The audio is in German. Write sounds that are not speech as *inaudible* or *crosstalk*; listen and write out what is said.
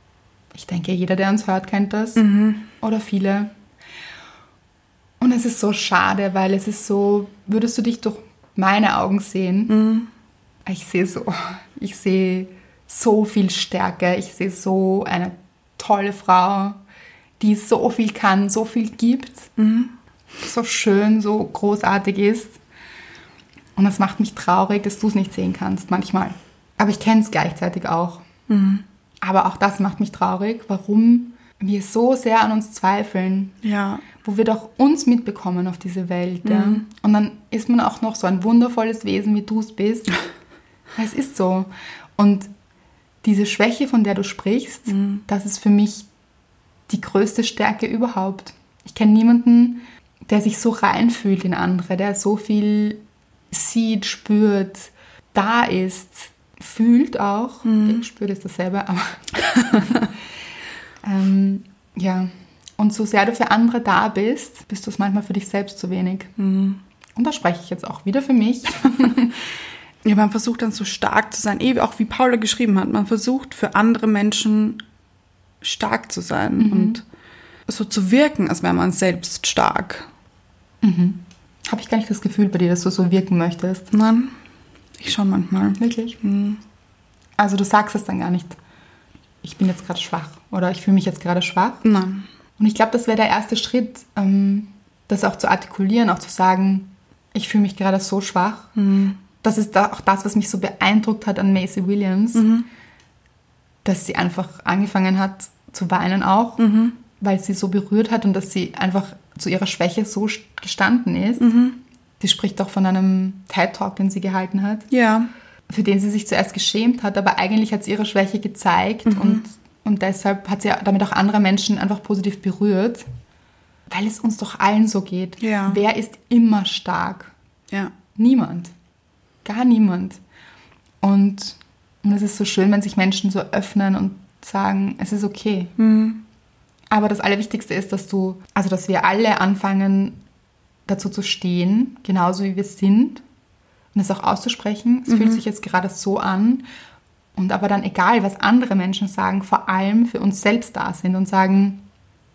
Ich denke, jeder, der uns hört, kennt das. Oder viele. Und es ist so schade, weil es ist so, würdest du dich durch meine Augen sehen? Ich sehe so, ich sehe so viel Stärke. Ich sehe so eine tolle Frau, die so viel kann, so viel gibt, so schön, so großartig ist. Und das macht mich traurig, dass du es nicht sehen kannst manchmal. Aber ich kenne es gleichzeitig auch. Aber auch das macht mich traurig, warum wir so sehr an uns zweifeln, Ja. wo wir doch uns mitbekommen auf diese Welt. Ja? Und dann ist man auch noch so ein wundervolles Wesen, wie du es bist. es ist so. Und diese Schwäche, von der du sprichst, das ist für mich die größte Stärke überhaupt. Ich kenne niemanden, der sich so reinfühlt in andere, der so viel sieht, spürt, da ist, fühlt auch. Ich spüre das dasselbe, aber ähm, ja. Und so sehr du für andere da bist, bist du es manchmal für dich selbst zu wenig. Und da spreche ich jetzt auch wieder für mich. *laughs* Ja, man versucht dann so stark zu sein, eben auch wie Paula geschrieben hat, man versucht für andere Menschen stark zu sein und so zu wirken, als wäre man selbst stark. Habe ich gar nicht das Gefühl bei dir, dass du so wirken möchtest. Nein, ich schon manchmal. Wirklich? Also du sagst es dann gar nicht. Ich bin jetzt gerade schwach oder ich fühle mich jetzt gerade schwach. Nein. Und ich glaube, das wäre der erste Schritt, ähm, das auch zu artikulieren, auch zu sagen, ich fühle mich gerade so schwach. Das ist da auch das, was mich so beeindruckt hat an Macy Williams, dass sie einfach angefangen hat zu weinen auch, weil sie so berührt hat und dass sie einfach zu ihrer Schwäche so st- gestanden ist. Sie spricht auch von einem TED-Talk, den sie gehalten hat Ja, für den sie sich zuerst geschämt hat, aber eigentlich hat sie ihre Schwäche gezeigt und, Und deshalb hat sie damit auch andere Menschen einfach positiv berührt, weil es uns doch allen so geht. Ja. Wer ist immer stark? Ja. Niemand. Gar niemand. Und, und es ist so schön, wenn sich Menschen so öffnen und sagen, es ist okay. Aber das Allerwichtigste ist, dass du, also dass wir alle anfangen, dazu zu stehen, genauso wie wir sind, und es auch auszusprechen. Es fühlt sich jetzt gerade so an. Und aber dann egal, was andere Menschen sagen, vor allem für uns selbst da sind und sagen,